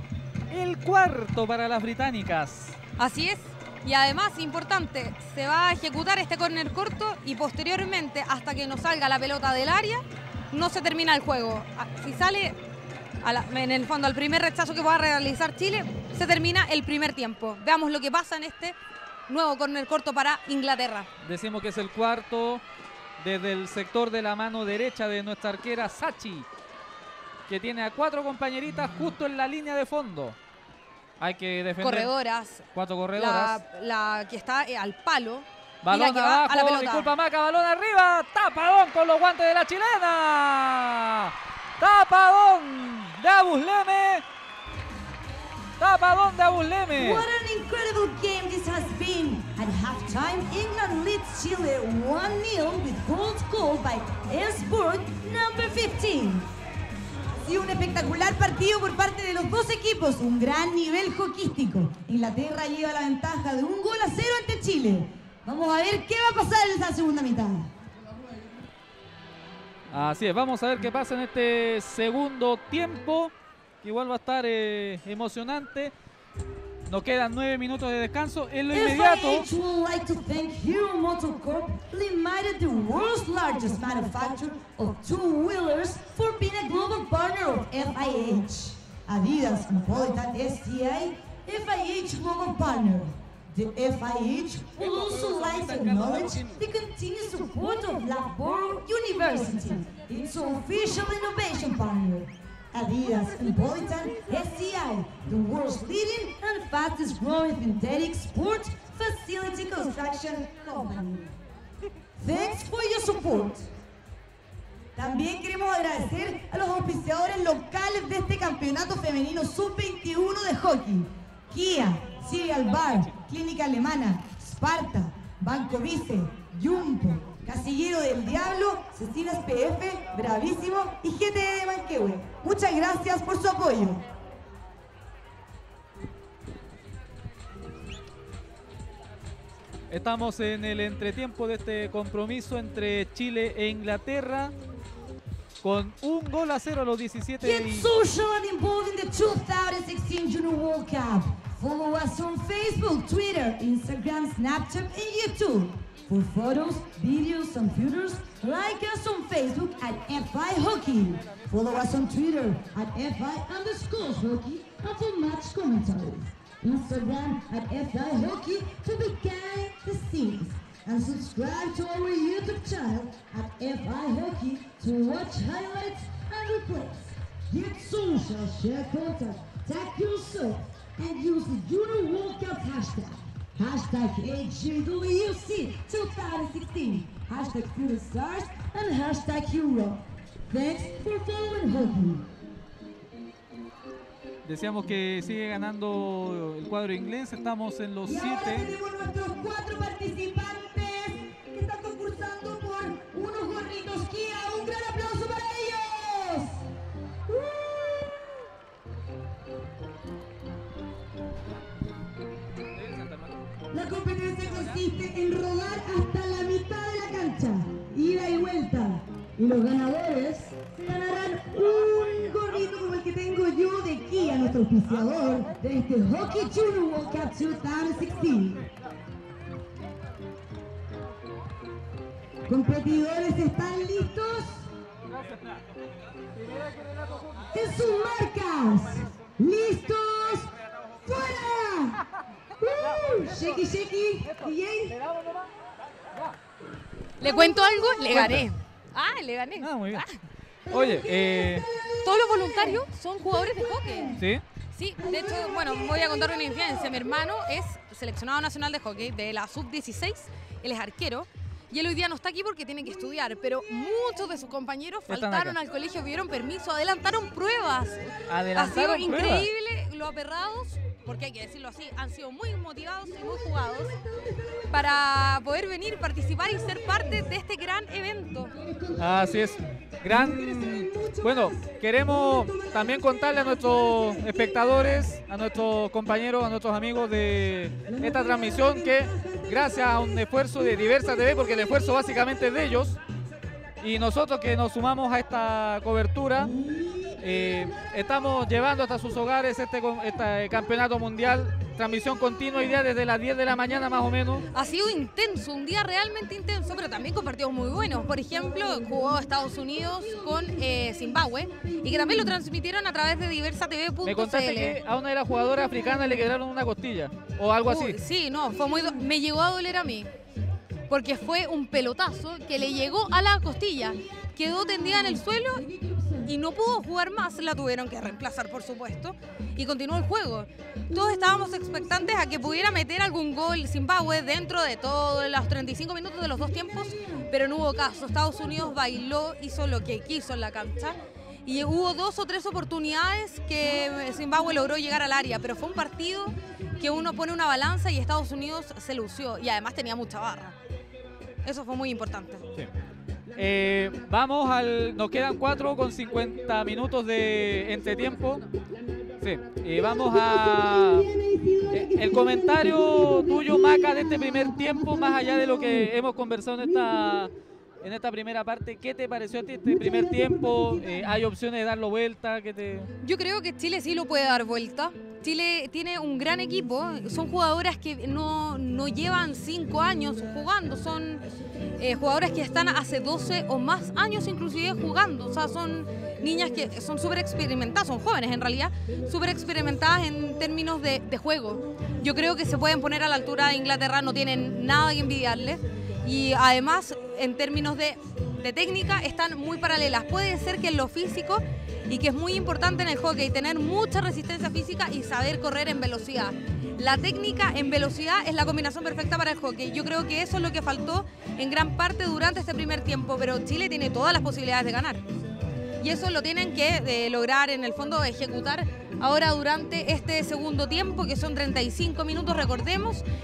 El cuarto para las británicas. Así es. Y además, importante, se va a ejecutar este córner corto y posteriormente, hasta que no salga la pelota del área, no se termina el juego. Ah, si sale en el fondo al primer rechazo que va a realizar Chile, se termina el primer tiempo. Veamos lo que pasa en este nuevo córner corto para Inglaterra. Decimos que es el cuarto desde el sector de la mano derecha de nuestra arquera Sachi, que tiene a cuatro compañeritas justo en la línea de fondo. Hay que defender. Corredoras. Cuatro corredoras. La, que está eh, al palo. Balón abajo, disculpa Maca, balón arriba. Tapadón con los guantes de la chilena. Tapadón de Abusleme. Tapadón de Abusleme. What an incredible game this has been. At halftime, England leads Chile 1-0 with goals scored by Ellsberg, number 15 un espectacular partido por parte de los dos equipos, un gran nivel hoquístico. Inglaterra lleva la ventaja de un gol a cero ante Chile. Vamos a ver qué va a pasar en esta segunda mitad. Así es, vamos a ver qué pasa en este segundo tiempo, igual va a estar eh, emocionante. Nos quedan nueve minutos de descanso. En lo inmediato. FIH would like to thank Hero Motor Corp, limited the world's largest manufacturer of two-wheelers, for being a global partner of FIH. Adidas, Metropolitan STI, FIH Global Partner. The FIH would also like to acknowledge the continued support of Loughborough University, its official innovation partner. Adidas and Politan SCI, the world's leading and fastest growing synthetic sports facility construction company. Thanks for your support. También queremos agradecer a los auspiciadores locales de este campeonato femenino sub-21 de hockey. Kia, Serial Bar, Clínica Alemana, Sparta, Banco Vice, Jumbo, Casillero del Diablo, Cecinas PF, Bravísimo y GTE de Manquehue. Muchas gracias por su apoyo. Estamos en el entretiempo de este compromiso entre Chile e Inglaterra con un gol a cero a los 17 Get y social and involved in the 2016 Junior World Cup. Follow us on Facebook, Twitter, Instagram, Snapchat, and YouTube. For photos, videos, and futures, like us on Facebook at FI Hockey. Follow us on Twitter at FI underscore hockey and for match commentaries. Instagram at FI Hockey to be behind the scenes. And subscribe to our YouTube channel at FI Hockey to watch highlights and replays. Get social, share content, tag yourself, and use the Junior World Cup hashtag. Hashtag HGWC 2016. Hashtag Student Stars and hashtag Hero. Thanks for following hockey. decíamos que sigue ganando el cuadro inglés. Estamos en los Y ahora 7. tenemos nuestros cuatro participantes los ganadores se ganarán un gorrito como el que tengo yo de Kia, nuestro auspiciador de este Hockey Junior World Cup 2016. Competidores, ¿están listos? En sus marcas. ¿Listos? ¡Fuera! ¡Uh! Shakey. DJ. ¿Le cuento algo? Le gané. Ah, le gané. Ah, muy bien. Oye, eh, Todos los voluntarios son jugadores de hockey. ¿sí? Sí, de hecho, bueno, voy a contar una infidencia. Mi hermano es seleccionado nacional de hockey de la sub-16, él es arquero. Y él hoy día no está aquí porque tiene que estudiar, pero muchos de sus compañeros faltaron al colegio, pidieron permiso, adelantaron pruebas. ha sido Adelantaron pruebas. increíble lo aperrados, porque hay que decirlo así, han sido muy motivados y muy jugados para poder venir, participar y ser parte de este gran evento. Así es. Gran. Bueno, queremos también contarle a nuestros espectadores, a nuestros compañeros, a nuestros amigos de esta transmisión que gracias a un esfuerzo de Diversa TV, porque el esfuerzo básicamente es de ellos, y nosotros que nos sumamos a esta cobertura, eh, estamos llevando hasta sus hogares este, este campeonato mundial, transmisión continua hoy día desde las 10 de la mañana más o menos. Ha sido intenso, un día realmente intenso, pero también con partidos muy buenos. Por ejemplo, jugó Estados Unidos con eh, Zimbabue y que también lo transmitieron a través de diversatv.cl. Me contaste que a una de las jugadoras africanas le quedaron una costilla o algo así. Sí, no, fue muy me llegó a doler a mí. Porque fue un pelotazo que le llegó a la costilla. Quedó tendida en el suelo y no pudo jugar más. La tuvieron que reemplazar, por supuesto. Y continuó el juego. Todos estábamos expectantes a que pudiera meter algún gol Zimbabue dentro de todos los 35 minutos de los dos tiempos, pero no hubo caso. Estados Unidos bailó, hizo lo que quiso en la cancha. Y hubo dos o tres oportunidades que Zimbabue logró llegar al área, pero fue un partido que uno pone una balanza y Estados Unidos se lució y además tenía mucha barra. Eso fue muy importante. Eh, vamos al. Nos quedan 4 con 50 minutos de entretiempo. Sí. Y vamos a. eh, El comentario tuyo, Maca, de este primer tiempo, más allá de lo que hemos conversado en esta, en esta primera parte, ¿qué te pareció a ti este primer tiempo? Eh, ¿Hay opciones de darlo vuelta? ¿Qué te... Yo creo que Chile sí lo puede dar vuelta. Chile tiene un gran equipo, son jugadoras que no, no llevan cinco años jugando, son eh, jugadoras que están hace 12 o más años inclusive jugando, o sea, son niñas que son súper experimentadas, son jóvenes en realidad, súper experimentadas en términos de, de, juego. Yo creo que se pueden poner a la altura de Inglaterra, no tienen nada que envidiarles. Y además, en términos de, técnica, están muy paralelas. Puede ser que en lo físico, y que es muy importante en el hockey, tener mucha resistencia física y saber correr en velocidad. La técnica en velocidad es la combinación perfecta para el hockey. Yo creo que eso es lo que faltó en gran parte durante este primer tiempo, pero Chile tiene todas las posibilidades de ganar. Y eso lo tienen que eh, lograr en el fondo ejecutar ahora durante este segundo tiempo, que son 35 minutos, recordemos,